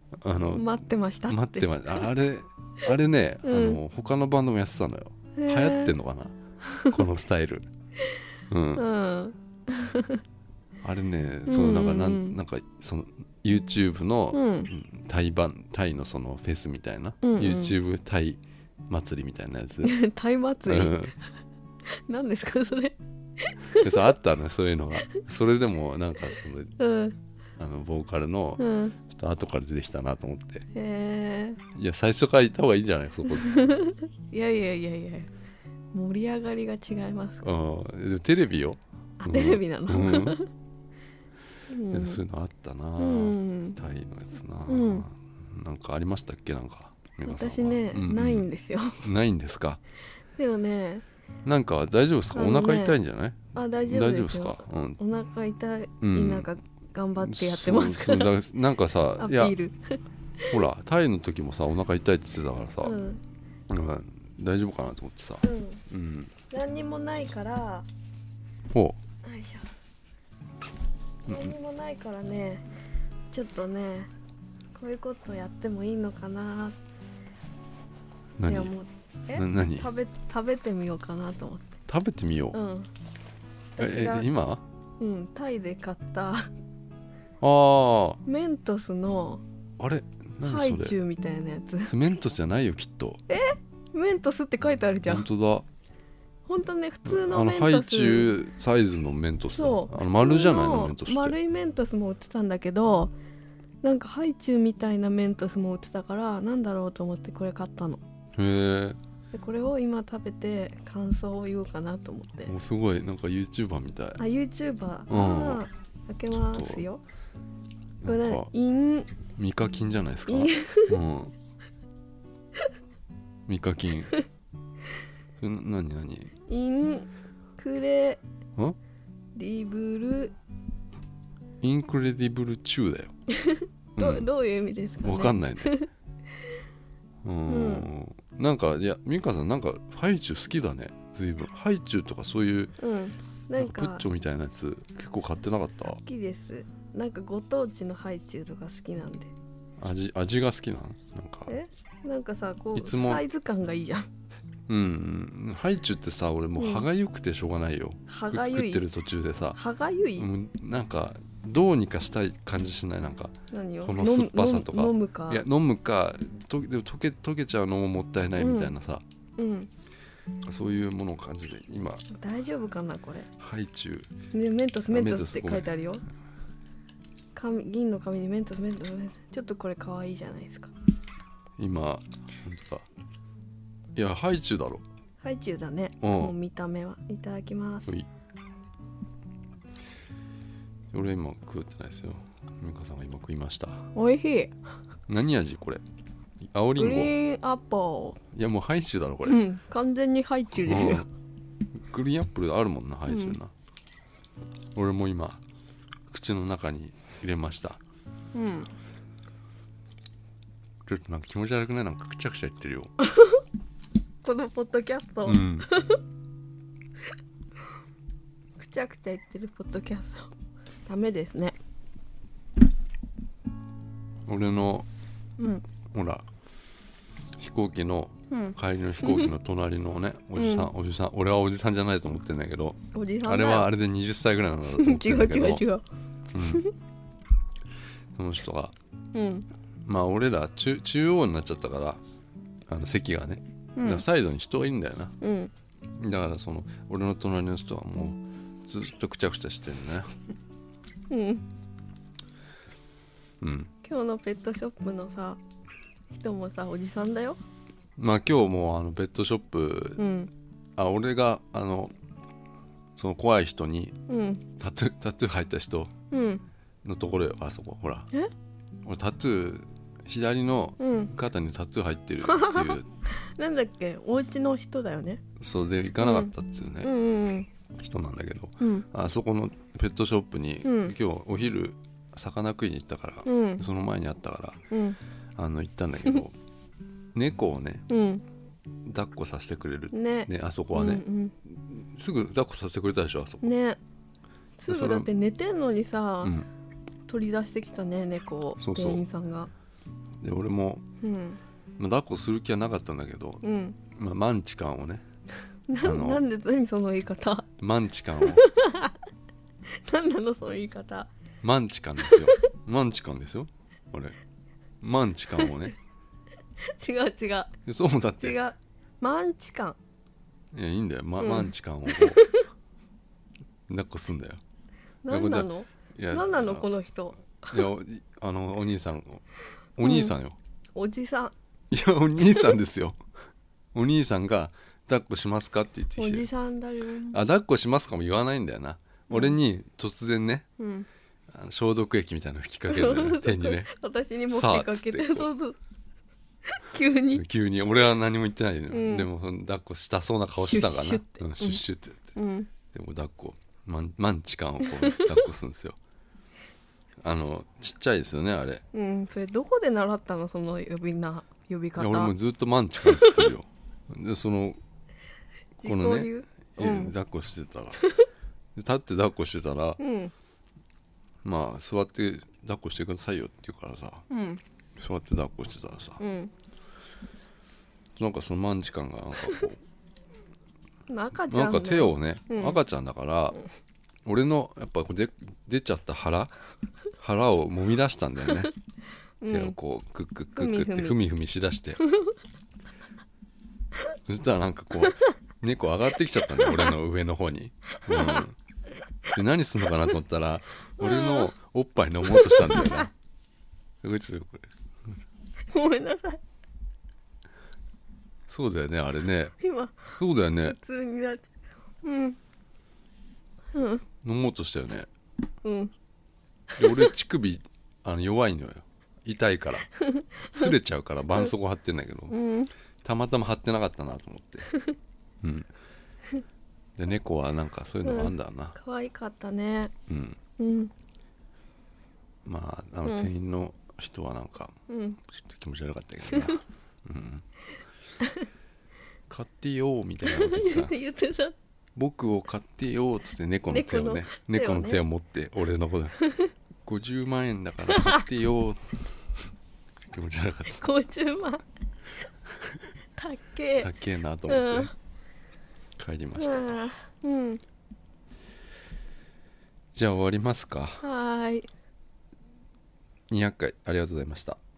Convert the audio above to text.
あの待ってました待ってましたあれあれね、うんあの他のバンドもやってたのよ流流行ってんののかなこのスタイルうん、うんあれねそのなんか、なうんうんうんんなんかその YouTube の、 うんタイ版タイのそのフェスみたいな、うんうん YouTube タイ祭りみたいなやつ、タイう祭りん、何ですかそれでそうあったのよそういうのがそれでもなんかそのうんあのボーカルのちょうんっと後から出てきたなと思ってへえいや最初から行った方がいいんじゃないそこでいやいやいやいや盛り上がりが違いますうんでもテレビよ、あテレビなうのん、うんでそういうのあったな、うんタイのやつな、うんなんかありましたっけなんか美香さ私んはねうんうんないんですよ ないんですかでもねなんか大丈夫ですか、あのねお腹痛いんじゃないあ大丈夫大丈夫でですすよかうんお腹痛いうん中頑張ってやってますかそうらそうだからなんかさアいピやールほらタイの時もさお腹痛いって言ってたからさ、うんうん大丈夫かなと思ってさうんうん何にもないからほよいしうょんうん何にもないからねちょっとねこういうことやってもいいのかなっうて何思ってえな何食べ食べてみようかなと思って食べてみよう、うん私がええ今うんタイで買ったああメントスのあれハイ何そチュウみたいなやつれメントスじゃないよきっとメントスって書いてあるじゃ本ん当本当ね普通だのあのメンハイトチスュウサイズのメントスだそうあの丸じゃないのメン普ト通スって丸いメントスも売ってたんだけどなんかハイチュウみたいなメントスも売ってたからなんだろうと思ってこれ買ったのへでこれを今食べて感想を言おうかなと思ってえすごいなんか YouTuber みたいあ YouTuber、うんあー開けますよこれなん何かインミカキンじゃないですかインうんミカキンえな何何インクレんディブルインクレディブルチューだよ ど,、ううどういう意味ですかねわかん ないね。うーん。なんかいや美香さんなんかハイチュウ好きだね。ずいぶんハイチュウとかそういううんななんんかプかッチョみたいなやつ結構買ってなかった好。きですなんかご当地のハイチュウとか好きなんで味味が好きなのなんか。えなんかさこいうつもサイズ感がいいじゃんうんうん。ハイチュウってさ俺もう歯がゆくてしょうがないよ。歯食がゆ食っている途中でさ、歯がゆい、もうなんかどうにかしたい感じしないなんか。何をこの酸っぱさとか飲む飲むかいや飲むかとでも溶け溶けちゃうのももったいないみたいなさ、うんそういうものを感じる今大丈夫かなこれハイチュウね、メントスあメンメントスっトスごてめん書いてあるよ紙銀の紙にメントスメントスメントスちょっとこれ可愛いじゃないですか今本当だいやハイチュウだろハイチュウだね、うんもう見た目はいただきますほい俺今食ってないですよ美香さんが今食いましたおいしい何味これ青りグんごリいーンアップやもうハイチュウだろこれ、ルうん完全にハイチュウですようんグリーンアップルあるもんなハイチュウな、俺も今口の中に入れましたうんちょっとなんか気持ち悪くないなんかくちゃくちゃ言ってるよこのポッドキャスト、うんくちゃくちゃ言ってるポッドキャストダメですね俺のうんほら飛行機のうん帰りの飛行機の隣のねおじさん、おじさん俺はおじさんじゃないと思ってんだけどおじさあんだれよはあれで20歳ぐらいなんだと思って違んうだけど 違う違ううんその人がうんまあ俺ら中中央になっちゃったからあの席がね、うだからんサイドに人がいるんだよなうんだからその俺の隣の人はもうずっとくちゃくちゃしてるねううんん今日のペットショップのさ人もさおじさんだよまあ今日もうあのペットショップ、うんあ俺があのその怖い人にうんタトゥータトゥー入った人うんのところよあそこほらえ俺タトゥー左のうん、肩にタトゥー入ってるって いうなんだっけお家の人だよねそれで行かなかったっていうね、うんうん人なんだけどうんあそこのペットショップに、うん今日お昼魚食いに行ったから、うんその前にあったかうんらあの行ったんだけ ど猫をねうん抱っこさせてくれる、ねねあそこはね、うんすぐ抱っこさせてくれたでしょあそこ、うん、ねすそぐれだって寝てんのにさ、うん、取り出してきたね猫をそうそう店員さんがで俺も、うんまあ、抱っこする気はなかったんだけど、うんまあ、マンチ感をねなあのなんで何その言い方 マンチ感を何なのその言い方マンチ感ですよマンチ感ですよ俺マンチ感をね違う違うでそうだって違うマンチ感いやいいんだよ、まうんマンチ感をこう抱っこすんだよ何なのいや何なのこの人いやおいあのお兄さんお兄さんよ、おじさんいやお兄さんですよお兄さんが抱っこしますかって言っておきじてさんだよあ抱っこしますかも言わないんだよな俺に突然ねうんあの消毒液みたいなの吹きかけるんだよ ね手にね私に持ってかけてさあっつってこうそう そう急に急に俺は何も言ってないよ、うんでもその抱っこしたそうな顔したからなシュッシュってうんシュッシュってやってうんでも抱っこマンマンチ感をこう抱っこするんですよあのちっちゃいですよねあれいうん、それどこで習ったのその呼びな呼びや方俺もずっとマンチ感って言ってるよでそのこのね流いやうん抱っこしてたら で立って抱っこしてたらうんまあ座って抱っこしてくださいよって言うからさうん座って抱っこしてたらさうんなんかそのマンチ感がなんかこう赤ちゃんなんか手をね、うん赤ちゃんだから俺のやっぱで出ちゃった腹腹を揉み出したんだよね、う手をん、こうクックックックってふふみみふみしだしてそしたらなんかこう猫上がってきちゃったんだよ俺の上の方に、うん、で何すんのかなと思ったら俺のおっぱい飲もうとしたんだよ ねこれちょっとこれごめんなさいそうだよねあれね今そうだよね普通になってうんうん飲もうとしたよねうんで俺乳首あの弱いのよ痛いから擦れちゃうから絆創膏貼ってんだけどうんたまたま貼ってなかったなと思ってうんで猫はなんかそういうのがあんだな可愛かったねうん、うんまああうのん店員の人はなんかうんちょっと気持ち悪かったけどな、うん、買ってよみたいなことでさ 言ってた僕を買ってよっつって猫の手をね猫猫の手をねの手を持って俺のこと50万円だから買ってよ 気持ち悪かっ50万 たっけたえ高えなと思うっんて帰りました、あーうんじゃあ終わりますかはーい200回ありがとうございました